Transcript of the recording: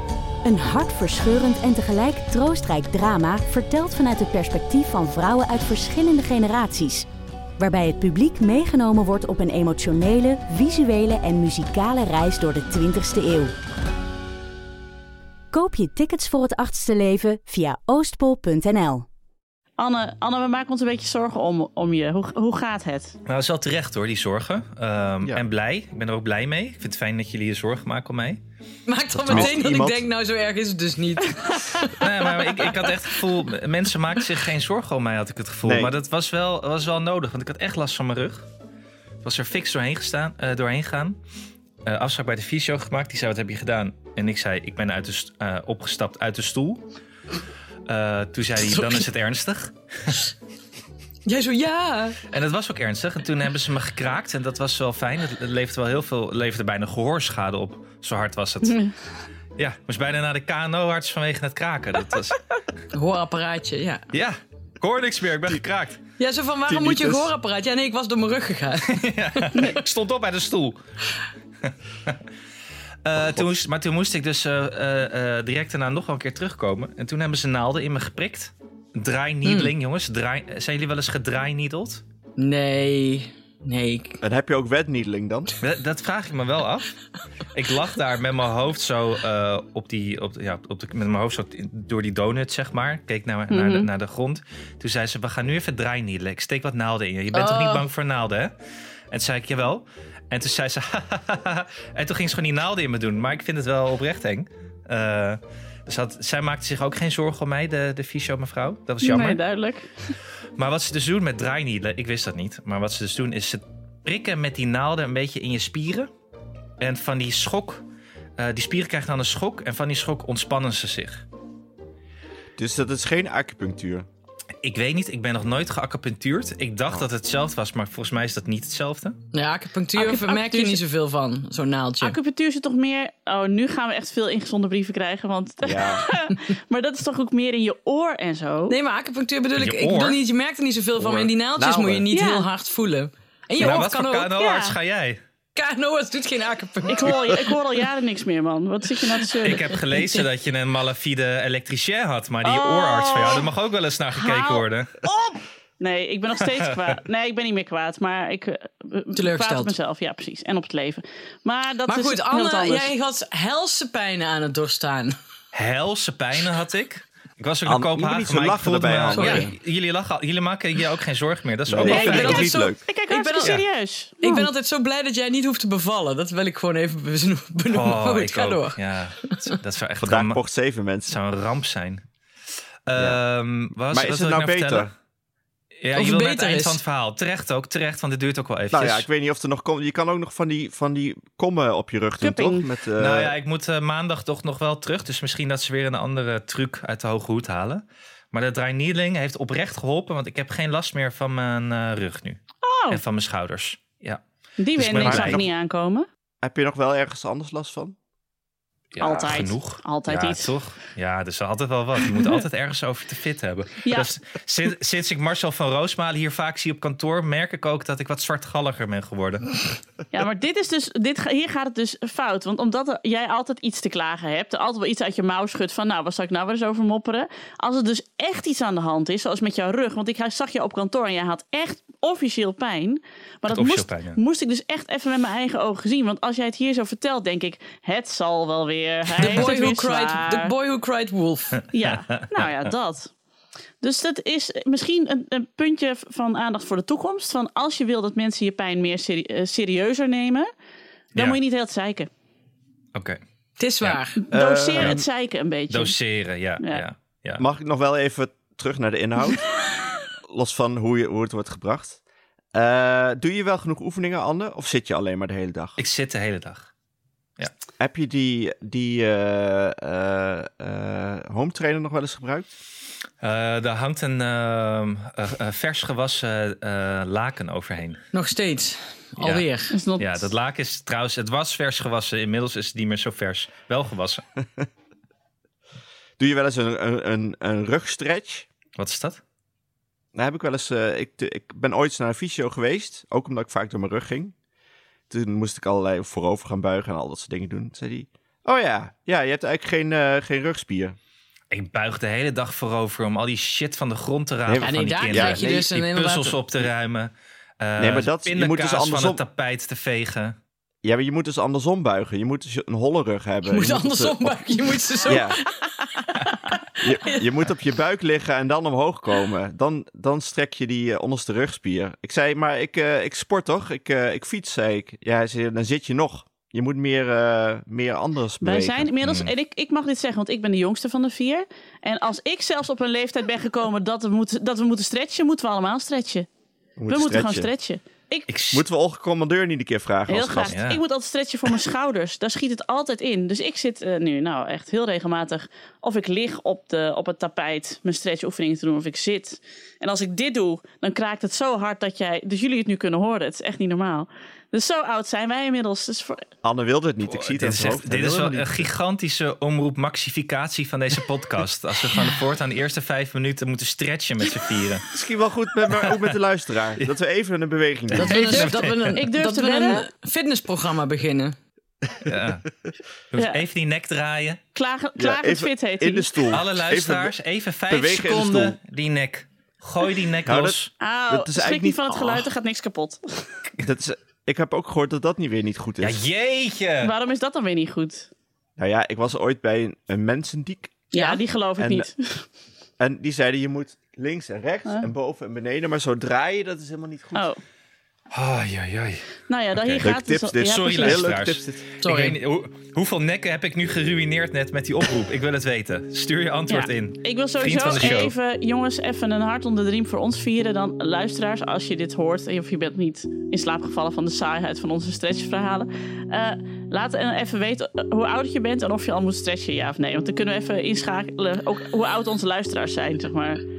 Een hartverscheurend en tegelijk troostrijk drama vertelt vanuit het perspectief van vrouwen uit verschillende generaties. Waarbij het publiek meegenomen wordt op een emotionele, visuele en muzikale reis door de 20ste eeuw. Koop je tickets voor het achtste leven via oostpol.nl. Anne, Anne, we maken ons een beetje zorgen om, om je. Hoe, hoe gaat het? Nou, dat is wel terecht hoor, die zorgen. Ehm, Ja. En blij. Ik ben er ook blij mee. Ik vind het fijn dat jullie je zorgen maken om mij. Maakt al Tenminste, meteen dat ik iemand- denk, nou zo erg is het dus niet. nee, Nou maar ik, ik had echt het gevoel... Mensen maakten zich geen zorgen om mij, had ik het gevoel. Nee. Maar dat was wel, was wel nodig, want ik had echt last van mijn rug. Ik was er fix doorheen, gestaan, eh, doorheen gaan. Eh, afspraak bij de fysio gemaakt. Die zei, wat heb je gedaan? En ik zei, ik ben uit de st- eh, opgestapt uit de stoel. Eh, toen zei hij, dan is het ernstig. Jij zo, ja. En dat was ook ernstig. En toen hebben ze me gekraakt. En dat was wel fijn. Het, het leefde wel heel veel. Het leefde bijna gehoorschade op. Zo hard was het. Ja, moest bijna naar de KNO-arts vanwege het kraken. Dat was, Hoorapparaatje, ja. ja, ik hoor niks meer. Ik ben gekraakt. Ja, zo van, waarom moet je een Tinnitus. hoorapparaat? Ja, nee, ik was door mijn rug gegaan. Ik stond op uit de stoel. Eh, toen moest- maar toen moest ik dus eh, eh, eh, direct daarna nog wel een keer terugkomen. En toen hebben ze naalden in me geprikt. Draaineedling, jongens. Draai, zijn jullie wel eens gedraainiedeld? Nee, nee. ik- En heb je ook wetniedeling dan? Dat, dat vraag ik me wel af. Ik lag daar met mijn hoofd zo eh, op die, op, de- ja, op de, met mijn hoofd zo in- door die donut, zeg maar. Keek naar, naar, de, naar de grond. Toen zei ze, we gaan nu even draainiedelen. Ik steek wat naalden in je. Je bent toch Oh. niet bang voor naalden, hè? En toen zei ik, jawel. En toen zei ze, En toen ging ze gewoon die naalden in me doen. Maar ik vind het wel oprecht eng. Eh, dus had, zij maakte zich ook geen zorgen om mij, de, de fysio mevrouw. Dat was jammer. Nee, duidelijk. Maar wat ze dus doen met draaineedelen, ik wist dat niet. Maar wat ze dus doen is ze prikken met die naalden een beetje in je spieren. En van die schok, eh, die spieren krijgen dan een schok. En van die schok ontspannen ze zich. Dus dat is geen acupunctuur. Ik weet niet, ik ben nog nooit geacupunctuurd. Ik dacht dat het hetzelfde was, maar volgens mij is dat niet hetzelfde. Ja, acupunctuur Acup- merk je acupunctuur- niet zoveel van, zo'n naaldje. Acupunctuur zit toch meer. Oh, nu gaan we echt veel ingezonde brieven krijgen. Want... Ja. maar dat is toch ook meer in je oor en zo? Nee, maar acupunctuur bedoel ik, Je ik bedoel oor. niet, je merkt er niet zoveel van, maar in die naaldjes Naalden. moet je niet Ja. heel hard voelen. En je maar oor wat kan voor ook. KNO-arts ja. ga jij? Kanoas doet geen acupunctuur. Ik hoor, al- ik hoor al jaren niks meer, man. Wat zit je nou te zeuren? Ik eh, heb gelezen dat je een malafide elektricien had. Maar die Oh. oorarts van jou, daar mag ook wel eens naar gekeken Hou worden. Nee, ik ben nog steeds kwaad. Nee, ik ben niet meer kwaad, maar ik eh, kwaad Teleurgesteld. op mezelf. Ja, precies. En op het leven. Maar dat Maar is goed, heel wat Anne, dus anders. jij had helse pijnen aan het doorstaan. Helse pijnen had ik. Ik was ook Anne, naar je moet Kopenhagen, niet zo maar ik lachen voelde erbij, me- Ja, Anne. Sorry. jullie, lachen, al- jullie maken je ook geen zorgen meer. Dat is ook Nee, wel ik fijn. ben altijd niet zo- leuk. Ik kijk ben hartstikke al- serieus. Ik ben altijd zo blij dat jij niet hoeft te bevallen. Dat wil ik gewoon even beno- benoemen. Oh, Goed, ik ga ook. door. Ja, dat- dat zou echt Vandaag ramp- pocht zeven dat mensen. zou een ramp zijn. Ja. Ehm, wat was- Maar wat is wil het ik nou vertellen? beter? Ja, je Of het wil naar het beter eind is? van het verhaal. Terecht ook, terecht, want dit duurt ook wel Dus- eventjes. Nou ja, ik weet niet of er nog komt. Je kan ook nog van die, van die kommen op je rug doen, Cupping. toch? Met, eh, Nou ja, ik moet eh, maandag toch nog wel terug. Dus misschien dat ze weer een andere truc uit de hoge hoed halen. Maar dat draineedling heeft oprecht geholpen. Want ik heb geen last meer van mijn eh, rug nu. Oh. En van mijn schouders. Ja. Die Dus ik ben wending zag blij. ik niet aankomen. Heb je nog wel ergens anders last van? Ja, Altijd. Genoeg. Altijd ja, iets. toch? Ja, er is altijd wel wat. Je moet altijd ergens over te fit hebben. Ja. Dat is- sinds, sinds ik Marcel van Roosmalen hier vaak zie op kantoor... merk ik ook dat ik wat zwartgalliger ben geworden. Ja, maar dit is dus, dit, ga- hier gaat het dus fout. Want omdat er- jij altijd iets te klagen hebt, altijd wel iets uit je mouw schudt van, nou, wat zal ik nou weer eens over mopperen? Als er dus echt iets aan de hand is, zoals met jouw rug, want ik zag je op kantoor en jij had echt officieel pijn. Maar dat officieel moest, pijn, ja. moest ik dus echt even met mijn eigen ogen zien. Want als jij het hier zo vertelt, denk ik, het zal wel weer. Hij The heeft boy, het weer who cried, zwaar. the boy who cried wolf. Ja, nou ja, dat. Dus dat is misschien een, een puntje van aandacht voor de toekomst. Van als je wil dat mensen je pijn meer seri- eh, serieuzer nemen, dan Ja. moet je niet heel het zeiken. Oké. Het is waar. Doseer Eh, ja. het zeiken een beetje. Doseren, ja. Ja. ja. ja, Mag ik nog wel even terug naar de inhoud? Los van hoe, je, hoe het wordt gebracht. Eh, doe je wel genoeg oefeningen, Anne? Of zit je alleen maar de hele dag? Ik zit de hele dag. Heb je die, die eh, eh, eh, home trainer nog wel eens gebruikt? Eh daar hangt een ehm, eh, eh, vers gewassen eh, laken overheen. Nog steeds. Alweer. Is not- Ja, dat laken is trouwens, het was vers gewassen. Inmiddels is het niet meer zo vers. Wel gewassen. Doe je wel eens een, een, een, een rugstretch? Wat is dat? Daar heb ik wel eens. eh, ik, ik ben ooit eens naar een fysio geweest. Ook omdat ik vaak door mijn rug ging. Toen moest ik allerlei voorover gaan buigen en al dat soort dingen doen. Toen zei hij. Oh ja, ja, je hebt eigenlijk geen, eh, geen rugspier. Ik buig de hele dag voorover om al die shit van de grond te rapen Nee, van maar- en nee, die daar kinderen. krijg je Nee, dus een die inderdaad- puzzels op te ruimen. eh, Nee, maar dat- je moet dus pindakaas andersom- van het tapijt te vegen. Ja, maar je moet dus andersom buigen. Je moet dus een holle rug hebben. Je moet op de- andersom, maar je moet ze zo... Ja. Je, je moet op je buik liggen en dan omhoog komen. Dan, dan strek je die eh, onderste rugspier. Ik zei, maar ik, eh, ik sport toch? Ik, eh, ik fiets, zei ik. Ja, hij zei, dan zit je nog. Je moet meer, eh meer anders Wij bewegen. zijn inmiddels, Mm. en ik, ik mag dit zeggen, want ik ben de jongste van de vier. En als ik zelfs op een leeftijd ben gekomen dat we moeten, dat we moeten stretchen, moeten we allemaal stretchen. We we moeten stretchen. gewoon stretchen. Ik, Ik s- Moeten we Olga Commandeur niet een keer vragen heel als graag. gast? Ja. Ik moet altijd stretchen voor mijn schouders. Daar schiet het altijd in. Dus ik zit eh, nu nou echt heel regelmatig. Of ik lig op, de, op het tapijt mijn stretchoefeningen te doen, of ik zit. En als ik dit doe, dan kraakt het zo hard dat jij. Dus jullie het nu kunnen horen. Het is echt niet normaal. Dus zo oud zijn wij inmiddels. Dus voor, Anne wilde het niet. Ik zie het Oh, dit aan is, zijn echt- hoofd. dit Hij is wilde wel een het niet. gigantische omroep-maxificatie van deze podcast. Als we gewoon voortaan de eerste vijf minuten moeten stretchen met z'n vieren. Misschien wel goed met, maar ook met de luisteraar. Dat we even een beweging doen. Dat we durf- een, dat we een, ik durf dat te we een wedden. fitnessprogramma beginnen. Ja. Doe eens Ja. Even die nek draaien. klagen, Ja, klagend even fit heet In hij. de stoel. Alle luisteraars, Even- even vijf bewegen in de seconden die nek. Gooi die nek Nou, los. Au, Ah, Dat is schrik eigenlijk niet van niet- het geluid, Oh. er gaat niks kapot. dat is, ik heb ook gehoord dat dat niet weer niet goed Ja, is. jeetje. Waarom is dat dan weer niet goed? Nou ja, ik was ooit bij een, een mensendiek. Ja, die geloof ik En- niet. En die zeiden, je moet links en rechts en boven en beneden. Maar zo draaien, dat is helemaal niet goed. Oh. Ai, ai, ai. Nou ja, daar hier eh, Leuke gaat tips dus... al- dit. ja, Sorry, precies. Heel leuke luisteraars. tips dit. Sorry. Ik weet niet, hoe, hoeveel nekken heb ik nu geruineerd net met die oproep? Ik wil het weten. Stuur je antwoord Ja. in. Ik wil Vriend van sowieso de show. even, jongens, even een hart onder de riem voor ons vieren. Dan luisteraars, als je dit hoort of je bent niet in slaap gevallen van de saaiheid van onze stretchverhalen. eh, laat eh, even weten eh, hoe oud je bent en of je al moet stretchen, ja of nee. Want dan kunnen we even inschakelen ook hoe oud onze luisteraars zijn, zeg maar.